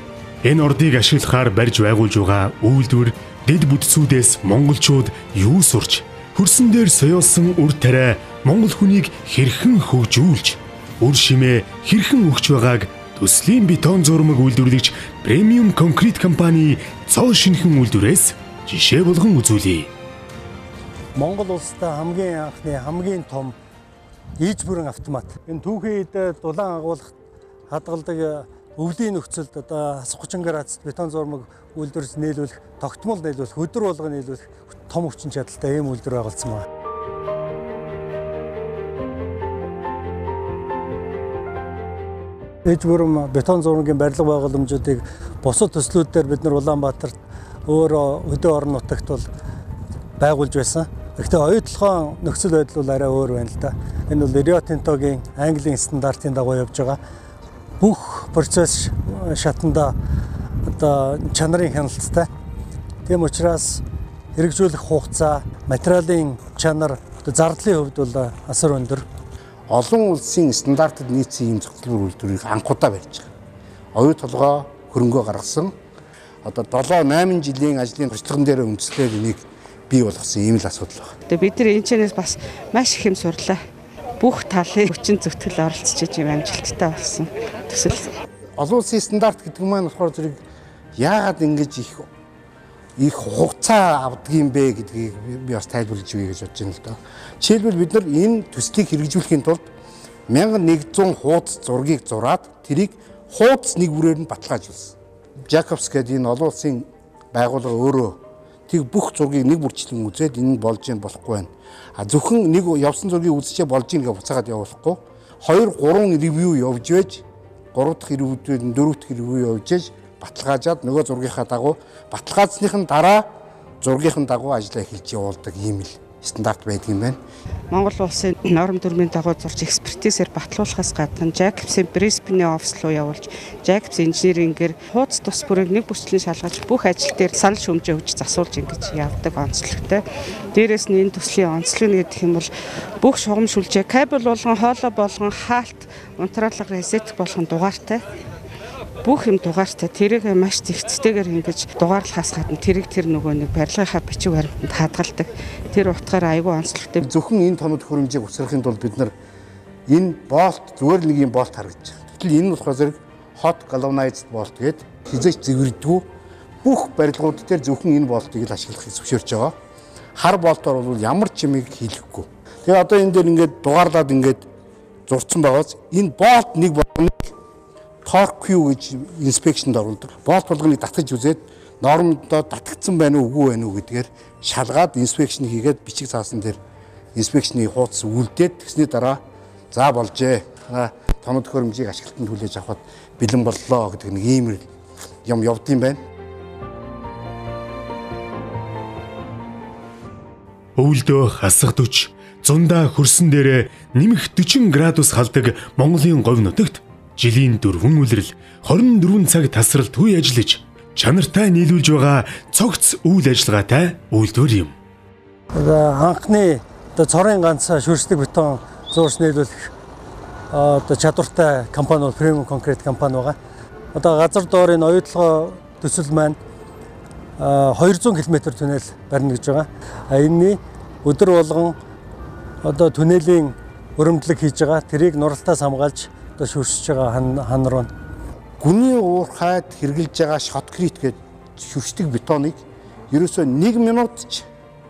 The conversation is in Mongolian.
Энэ ордыг ашиглахаар барьж байгуулж байгаа үйлдвэр дэд бүтцүүдээс монголчууд юу сурч хөрсөн дээр соёолсон үр тариа монгол хүнийг хэрхэн хөгжүүлж үр шимээ хэрхэн өгч байгааг төслийн бетон зурмаг үйлдвэрлэгч премиум конкрет компани цоо шинхэн үйлдвэрээс жишээ болгон үзүүлье. Монгол улстай хамгийн анхны хамгийн том ийж бүрэн автомат. Энэ түүхийн үед дулаан агуулгад хадгалдаг өвлийн нөхцөлд одоо 30 градусд бетон зурмаг үйлдвэрс нийлүүлэх, тогтмол нийлүүлэх, өдөр болго нийлүүлэх том хүчин чадалтай ийм үйлдвэр байгуулсан байна. Ээж бүрэн бетон зурмагийн барилга байгууламжуудыг бусад төслүүдээр бид нар Улаанбаатарт өөр өдөө орон нутагт бол байгуулж байсан. Гэхдээ оюутлогоо нөхцөл байдал бол арай өөр байна л да. Энэ бол Rio Tinto-гийн Английн стандартын дагуу явж байгаа. Бүх процесс шатанда одоо чанарын хяналттай. Тийм учраас хэрэгжүүлэх хугацаа, материалын чанар, зардлын хувьд бол асар өндөр. Олон улсын стандартад нийцсэн ийм зөвлөл үйлдвэрийг анхудаа барьж байгаа. Оюу толгой хөрөнгөө гаргасан одоо 7 8 жилийн ажлын туршлаган дээр үндэслээд энийг бий болгосон ийм л асуудал байна. Тэгээ бид нар энэ чэнээс бас маш их юм сурлаа. Бүх талын хүчин зүтгэл оролцож ийм амжилттай болсон төсөл. Олон улсын стандарт гэдэг маань болохоор зэрэг яагаад ингэж их их хугацаа авдгийм бэ гэдгийг би бас тайлбарлаж өгье гэж бодож байна л доо. Жишээлбэл бид нар энэ төслийг хэрэгжүүлэхийн тулд 1100 хуудас зургийг зураад тэрийг хуудас нэг бүрээр нь баталгаажуулсан. Жакобс гэдэг энэ олон улсын байгууллага өөрөө Тэг бүх зургийг нэг бүрчлэн үзээд энэ болж юм болохгүй байна. А зөвхөн нэг явсан зургийг үзчихээ болж ийн гэж буцаагаад явуулахгүй. 2 3 ревю явж байж 3 дахь ревюдээ 4 дахь ревю явж байж баталгаажаад нөгөө зургийнхаа дагуу баталгаажсныхын дараа зургийнхын дагуу ажиллаа эхэлж явуулдаг юм л стандарт байдаг юм байна. Монгол улсын норм дүрмийн дагуу зурж экспертизээр батлуулахаас гадна Jacobs-ийн Brisbane офс руу явуулж Jacobs инженерингээр хуудас тус бүрийг нэг бүрчлэн шалгаж бүх ажил дээр санал шүмжээ өгч засуулж ингэж явдаг онцлогтой. Дээрээс нь энэ төслийн онцлог нь гэдэг юм бол бүх шугам шүлжээ кабель болгон хоолой болгон хаалт унтраалга ресет болгон дугаартай бүх юм дугаартай тэрийг маш зэгцтэйгээр ингэж дугаарлахаас гадна тэрийг тэр нөгөө нэг барилгынхаа бичиг баримтанд хадгалдаг. Тэр утгаараа айгүй онцлогтой. Зөвхөн энэ томд хөрөмжийг усрахын тулд бид нар энэ болт зүгээр л нэг юм болт харагдаж байна. Гэтэл энэ болохоор зэрэг hot galvanized bolt гэдэг хизээч зэвэрдгүү бүх барилгууд дээр зөвхөн энэ болтыг л ашиглахыг зөвшөөрч байгаа. Хар болтоор бол ямар ч юмыг хийлгэхгүй. Тэгээ одоо энэ дээр ингээд дугаарлаад ингээд зурцсан байгаас энэ болт нэг болгоныг torque гэж инспекшнд оруулдаг. Болт болгоныг татгаж үзээд нормдоо татгдсан байна уу үгүй байна уу гэдгээр шалгаад инспекшн хийгээд бичиг цаасан дээр инспекшны хуудас үлдээд тэгсний дараа за болжээ. Тоног төхөөрөмжийг ашиглалтанд хүлээж авахд бэлэн боллоо гэдэг нэг ийм юм явд юм байна. Өвөлдөө хасах 40 зундаа хөрсөн дээрээ нэмэх 40 градус халдаг Монголын говь нутагт жилийн дөрвөн үлрэл 24 цаг тасралт үе ажиллаж чанартай нийлүүлж байгаа цогц үйл ажиллагаатай үйлдвэр юм. Анхны одоо цорын ганц шүрсдэг бетон зуурс нийлүүлэх одоо чадвартай компани бол премиум конкрет компани байгаа. Одоо газар доорын оюутлогоо төсөл маань 200 км түнэл барьна гэж байгаа. Энэний өдөр болгон одоо түнэлийн өрөмдлөг хийж байгаа. Тэрийг нуралтаас хамгаалж одоо шүрсэж байгаа хан руу гүний уурхайд хэрглэж байгаа шоткрит гэдэг шүршдэг бетоныг ерөөсөө 1 минут ч